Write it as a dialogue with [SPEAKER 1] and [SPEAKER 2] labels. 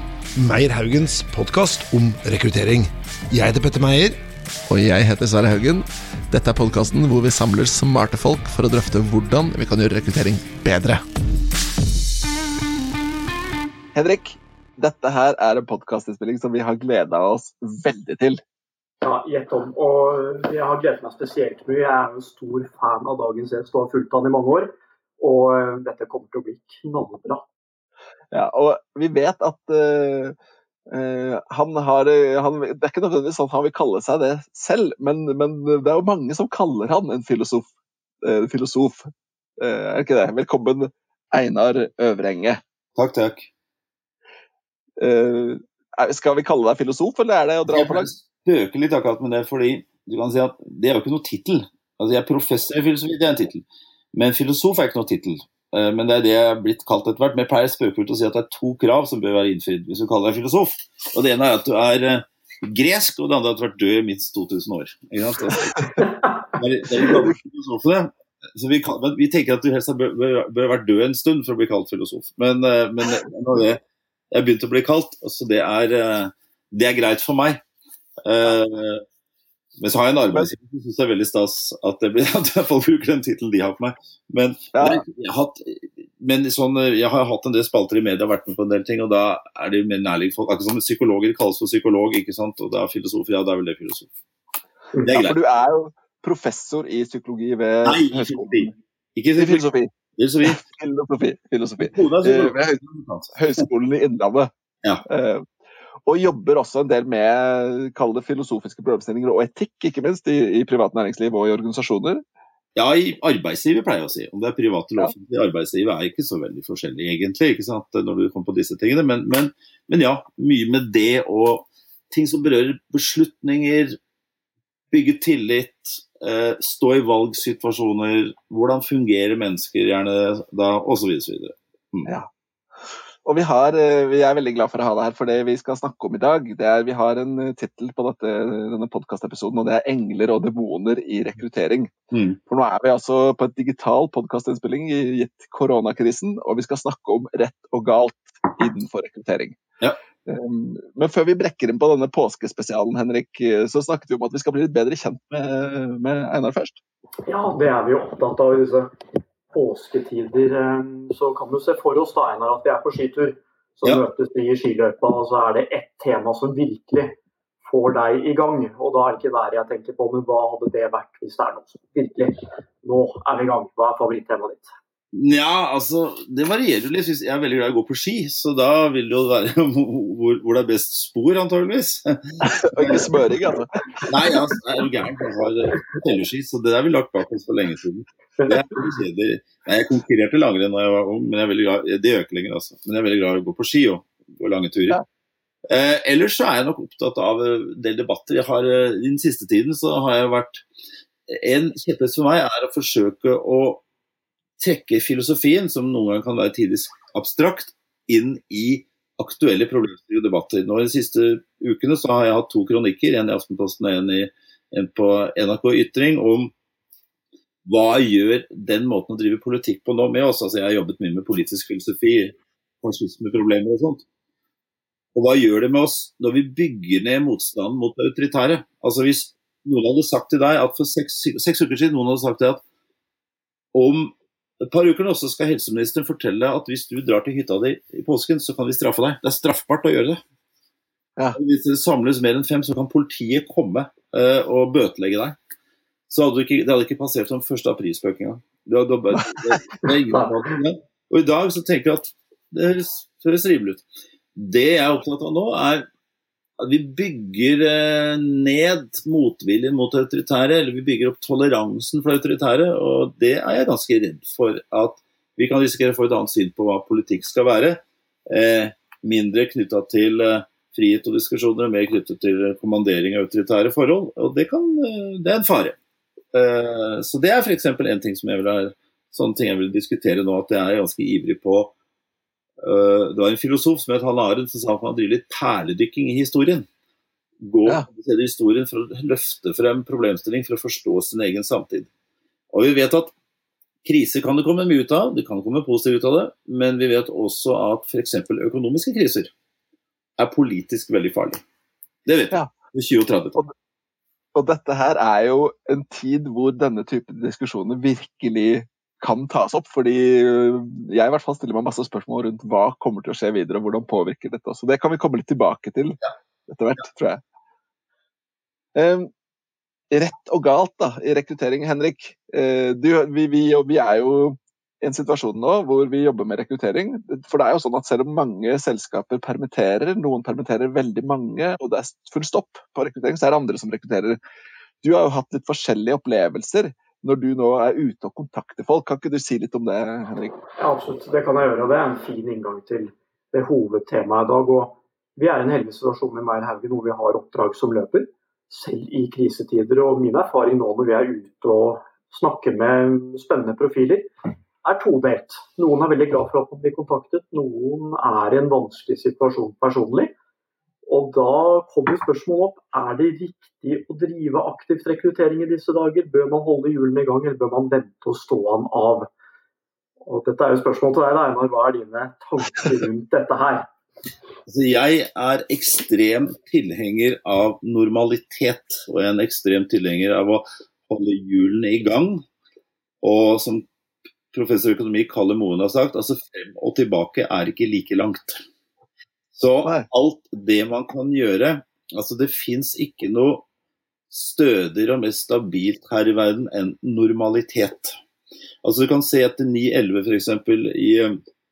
[SPEAKER 1] Meyer Haugens podkast om rekruttering. Jeg heter Petter Meyer.
[SPEAKER 2] Og jeg heter Sverre Haugen. Dette er podkasten hvor vi samler smarte folk for å drøfte hvordan vi kan gjøre rekruttering bedre.
[SPEAKER 3] Henrik, dette her er en podkastinnspilling som vi har gleda oss veldig til.
[SPEAKER 4] Ja, gjett om. Og jeg har gledet meg spesielt mye. Jeg er en stor fan av dagens gjest og har fulgt han i mange år. Og eh, dette kommer til å bli knallbra.
[SPEAKER 3] Ja, og vi vet at uh, uh, han har han, Det er ikke nødvendigvis sånn han vil kalle seg det selv, men, men det er jo mange som kaller han en filosof. Uh, filosof. er det ikke det? Velkommen, Einar Øvrenge.
[SPEAKER 5] Takk, takk.
[SPEAKER 3] skal vi kalle deg filosof, eller er det å dra på langs?
[SPEAKER 5] Jeg spøker litt akkurat med det, fordi du kan si at det er jo ikke noe tittel. Altså, jeg er professor i filosofi, det er en tittel. Men filosof er ikke noe tittel. Eh, men det er det jeg er blitt kalt etter hvert. Men jeg pleier spøkefullt å si at det er to krav som bør være innfridd hvis du kaller deg filosof. Og Det ene er at du er eh, gresk, og det andre er at du har vært død i minst 2000 år. Det er, det er. Så vi, kan, vi, tenker at du helst bør, bør, bør vært død en stund for å bli kalt filosof. Men, eh, men jeg har begynt å bli kalt, så det er, det er greit for meg. Men så har jeg en arbeidsgiver som syns det er veldig stas at, det blir, at folk bruker den tittelen de har på meg. Men, ja. jeg, har hatt, men sånn, jeg har hatt en del spalter i media og vært med på en del ting, og da er det mer nærliggende folk. Akkurat som psykologer kalles for psykolog, ikke sant? og da er filosof, ja, da er vel det filosof.
[SPEAKER 3] Det er ja, for du er jo professor i psykologi ved
[SPEAKER 5] Nei, filosofi. Ikke filosofi.
[SPEAKER 3] Filosofi. filosofi. filosofi. Eh, ved Høgskolen i Innlandet.
[SPEAKER 5] Ja.
[SPEAKER 3] Og jobber også en del med kall det filosofiske problemstillinger og etikk, ikke minst, i, i privat næringsliv og i organisasjoner.
[SPEAKER 5] Ja, i arbeidslivet pleier jeg å si. Om det er privat eller offentlig. Ja. Arbeidslivet er ikke så veldig forskjellig, egentlig, ikke sant, når du kommer på disse tingene. Men, men, men, ja, mye med det og ting som berører beslutninger, bygge tillit, eh, stå i valgsituasjoner, hvordan fungerer mennesker gjerne da, osv.
[SPEAKER 3] Mm. Ja. Og vi, har, eh, vi, er veldig glad for å ha deg her, for det vi skal snakke om i dag, det er, vi har en eh, tittel på dette, denne podkastepisoden, og det er 'Engler og demoner i rekruttering'.
[SPEAKER 5] Mm.
[SPEAKER 3] For nå er vi altså på et digital podkastinnspilling gitt koronakrisen, og vi skal snakke om rett og galt innenfor rekruttering.
[SPEAKER 5] Ja.
[SPEAKER 3] Um, men før vi brekker inn på denne påskespesialen, Henrik, så snakket vi om at vi skal bli litt bedre kjent med, med Einar først.
[SPEAKER 4] Ja, det er vi jo opptatt av i disse påsketider eh, så kan du se for oss da, Einar, at vi er på skitur. Så ja. møtes vi i skiløypa, og så er det ett tema som virkelig får deg i gang. Og da er det ikke været jeg tenker på, men hva hadde det vært hvis det er noe som virkelig Nå er vi i gang. Hva er favorittemaet ditt?
[SPEAKER 5] Ja, altså, det varierer litt. Jeg er veldig glad i å gå på ski, så da vil det jo være hvor, hvor det er best spor, antageligvis.
[SPEAKER 3] Og ikke smøring, altså?
[SPEAKER 5] Nei, altså, jeg er jo gæren. Jeg har telleski, så det har vi lagt bak oss for lenge siden. Det er Nei, jeg konkurrerte langrenn da jeg var ung, men jeg er veldig glad, det øker lenger, altså. Men jeg er veldig glad i å gå på ski og gå lange turer. Ja. Eh, ellers så er jeg nok opptatt av en del debatter. Jeg har, I den siste tiden så har jeg vært En kjepphest for meg er å forsøke å trekke filosofien, som noen ganger kan være tidvis abstrakt, inn i aktuelle problemstillinger og debatter. Nå de siste ukene så har jeg hatt to kronikker, en i Aftenposten og en, i, en på NRK Ytring, om hva gjør den måten å drive politikk på nå med oss? Altså Jeg har jobbet mye med politisk filosofi, fascismeproblemer og sånt. Og hva gjør det med oss når vi bygger ned motstanden mot det autoritære? Altså Hvis noen hadde sagt til deg at for seks, seks uker siden noen hadde sagt til deg at om et par uker nå så skal helseministeren fortelle at hvis du drar til hytta di i påsken, så kan vi straffe deg. Det er straffbart å gjøre det. Ja. Hvis det samles mer enn fem, så kan politiet komme uh, og bøtelegge deg. Så hadde ikke, det hadde ikke passert som 1. aprilspøk engang. Og i dag så tenker jeg at det høres rimelig ut. Det jeg er opptatt av nå, er at vi bygger eh, ned motviljen mot autoritære, eller vi bygger opp toleransen for autoritære. Og det er jeg ganske redd for at vi kan risikere å få et annet syn på hva politikk skal være. Eh, mindre knytta til eh, frihet og diskusjoner, og mer knyttet til kommandering av autoritære forhold. Og det, kan, eh, det er en fare. Eh, så det er f.eks. en ting som jeg vil, sånne ting jeg vil diskutere nå, at jeg er ganske ivrig på Eh, det var en filosof som het Hanne Arendt som sa at man driver litt perledykking i historien. Gå ja. til historien for å løfte frem problemstilling for å forstå sin egen samtid. Og vi vet at Kriser kan det komme mye ut av, det kan komme positivt ut av det, men vi vet også at f.eks. økonomiske kriser er politisk veldig farlig. Det vet vi.
[SPEAKER 3] Ja.
[SPEAKER 5] I 20 og
[SPEAKER 3] Og dette her er jo en tid hvor denne type diskusjoner virkelig kan tas opp. Fordi jeg i hvert fall stiller meg masse spørsmål rundt hva kommer til å skje videre, og hvordan påvirker dette også. Det kan vi komme litt tilbake til etter hvert, tror jeg. Um, rett og galt da, i rekruttering, Henrik. Uh, du, vi, vi, vi, er jo i en situasjon nå hvor vi jobber med rekruttering. For det er jo sånn at selv om mange selskaper permitterer, noen permitterer veldig mange, og det er full stopp på rekruttering, så er det andre som rekrutterer. Du har jo hatt litt forskjellige opplevelser når du nå er ute og kontakter folk. Kan ikke du si litt om det, Henrik?
[SPEAKER 4] Ja, absolutt, det kan jeg gjøre. Det er en fin inngang til det hovedtemaet i dag. Og vi er i en heldig situasjon i Meyer Haugen hvor vi har oppdrag som løper, selv i krisetider. Og min erfaring nå når vi er ute og snakker med spennende profiler, er todelt. Noen er veldig glad for at man blir kontaktet, noen er i en vanskelig situasjon personlig. Og da kommer spørsmålet opp er det riktig å drive aktivt rekruttering i disse dager. Bør man holde hjulene i gang, eller bør man vente og stå han av? Og dette er jo spørsmål til deg, Einar. Hva er dine tanker rundt dette her?
[SPEAKER 5] Altså, jeg er ekstrem tilhenger av normalitet, og jeg er en ekstrem tilhenger av å holde hjulene i gang. Og som professor i økonomi Kalle Moen har sagt, altså frem og tilbake er ikke like langt. Så alt det man kan gjøre Altså, det fins ikke noe stødigere og mer stabilt her i verden enn normalitet. Altså, du kan se etter 9-11 f.eks. I,